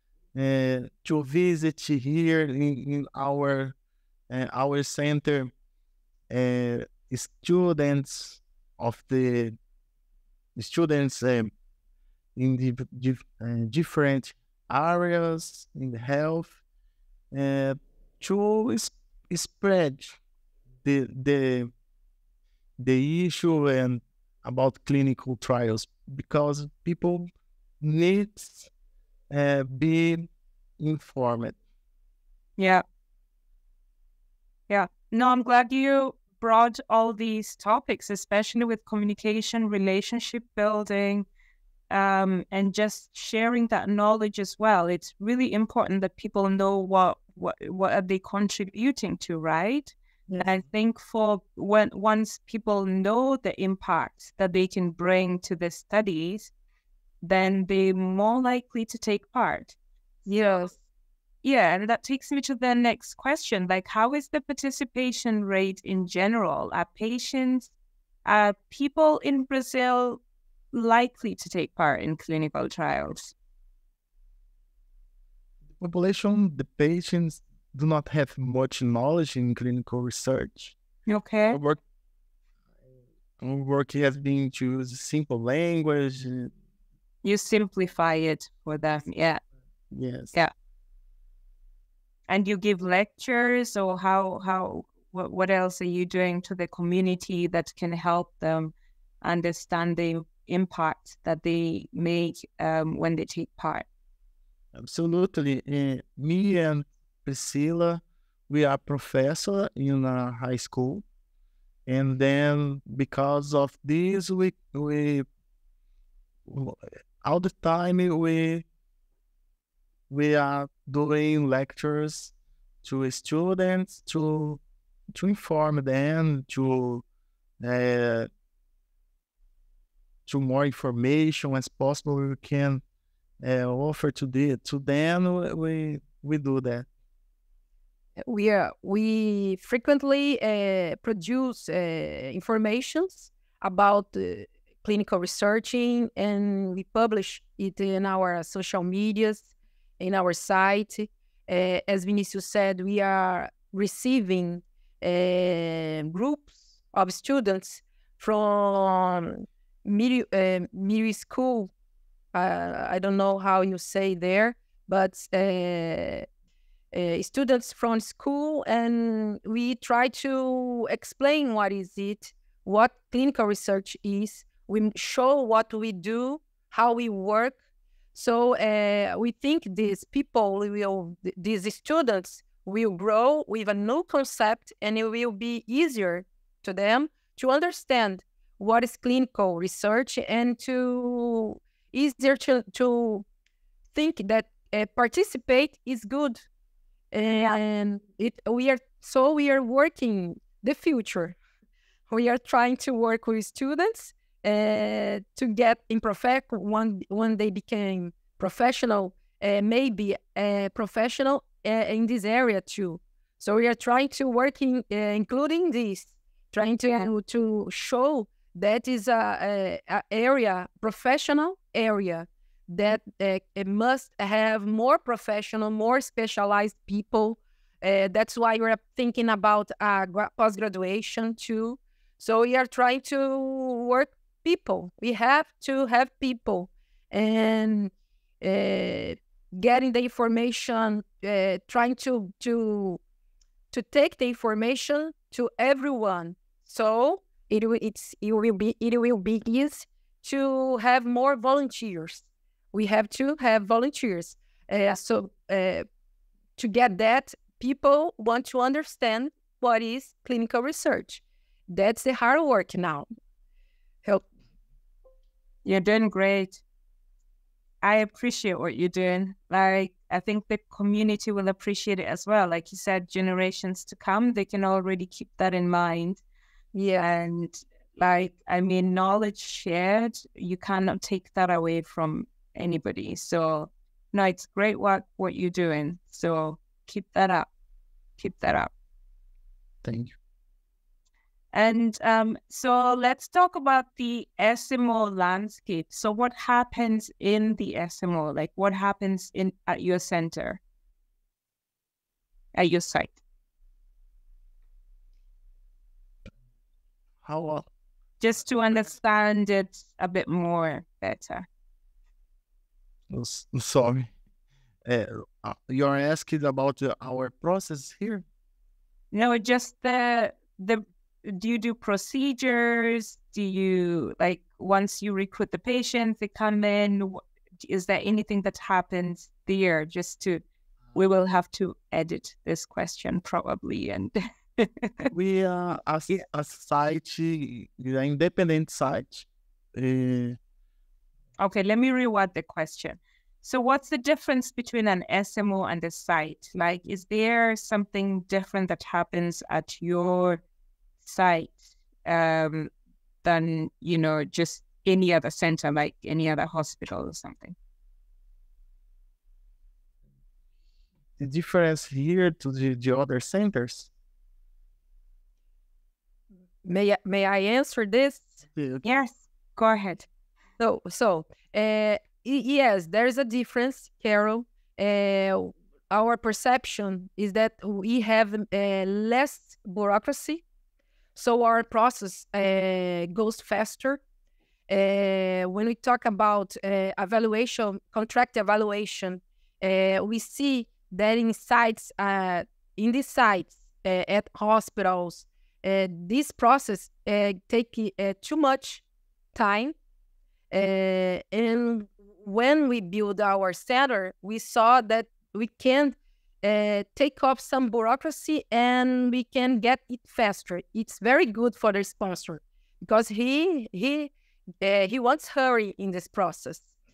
uh, to visit here in, in our uh, our center uh, students of the students um, in the uh, different areas in the health to spread the the the issue and about clinical trials because people need uh, be informed. Yeah. Yeah. No, I'm glad you brought all these topics, especially with communication, relationship building, um, and just sharing that knowledge as well. It's really important that people know what what what are they contributing to, right? And I think for when once people know the impact that they can bring to the studies, then they're more likely to take part. Yes. Yeah, and that takes me to the next question. Like, how is the participation rate in general? Are patients, are people in Brazil likely to take part in clinical trials? The population, the patients do not have much knowledge in clinical research. Okay. Our work, our work has been to use simple language. You simplify it for them. Yeah. Yes. Yeah. And you give lectures or how how what, what else are you doing to the community that can help them understand the impact that they make um, when they take part? Absolutely. Uh, me and Priscilla, we are professor in a high school, and then because of this, we we all the time we we are doing lectures to students to to inform them to uh, to more information as possible we can uh, offer to the to them we we do that. We are we frequently uh, produce uh, informations about clinical researching and we publish it in our social medias in our site. Uh, as vinicius said we are receiving uh, groups of students from middle, uh, middle school. Uh, i don't know how you say there but students from school and we try to explain what is it what clinical research is we show what we do how we work. So uh, we think these people will these students will grow with a new concept and it will be easier to them to understand what is clinical research and to easier to, to think that uh, participate is good. And it we are so we are working the future. We are trying to work with students uh, to get in prof when when they became professional uh, maybe a professional uh, in this area too so we are trying to work in uh, including this trying to to show that is a, a, a area professional area that uh, it must have more professional, more specialized people. Uh, that's why we're thinking about uh, post graduation too. So we are trying to work people. We have to have people and uh, getting the information, uh, trying to to to take the information to everyone. So it will it's it will be it will be easy to have more volunteers we have to have volunteers. Uh, so uh, to get that, people want to understand what is clinical research. That's the hard work now. Help. You're doing great. I appreciate what you're doing. Like, I think the community will appreciate it as well. Like you said, generations to come, they can already keep that in mind. Yeah. And like, I mean, knowledge shared, you cannot take that away from anybody. So, no, it's great work what you're doing. So keep that up. Keep that up. thank you And um, so let's talk about the SMO landscape. So what happens in the SMO? Like what happens in at your center, at your site? how uh, Just to understand it a bit more better. sorry uh, uh, you're asking about uh, our process here No, just the the. Do you do procedures? Do you like once you recruit the patient, they come in? Is there anything that happens there? Just to, we will have to edit this question probably and. we are a site we are independent site uh, Okay, let me reword the question. So, what's the difference between an SMO and a site? Like, is there something different that happens at your site um, than, you know, just any other center, like any other hospital or something? the difference here to the, the other centers May I, may I answer this? Yes, go ahead. So, so uh, yes, there is a difference, Carol. Uh, our perception is that we have uh, less bureaucracy, so our process uh, goes faster. Uh, when we talk about uh, evaluation, contract evaluation, uh, we see that in sites, uh, in these sites at hospitals, this process take too much time, and when we build our center, we saw that we can uh, take off some bureaucracy and we can get it faster. It's very good for the sponsor because he he uh, he wants hurry in this process.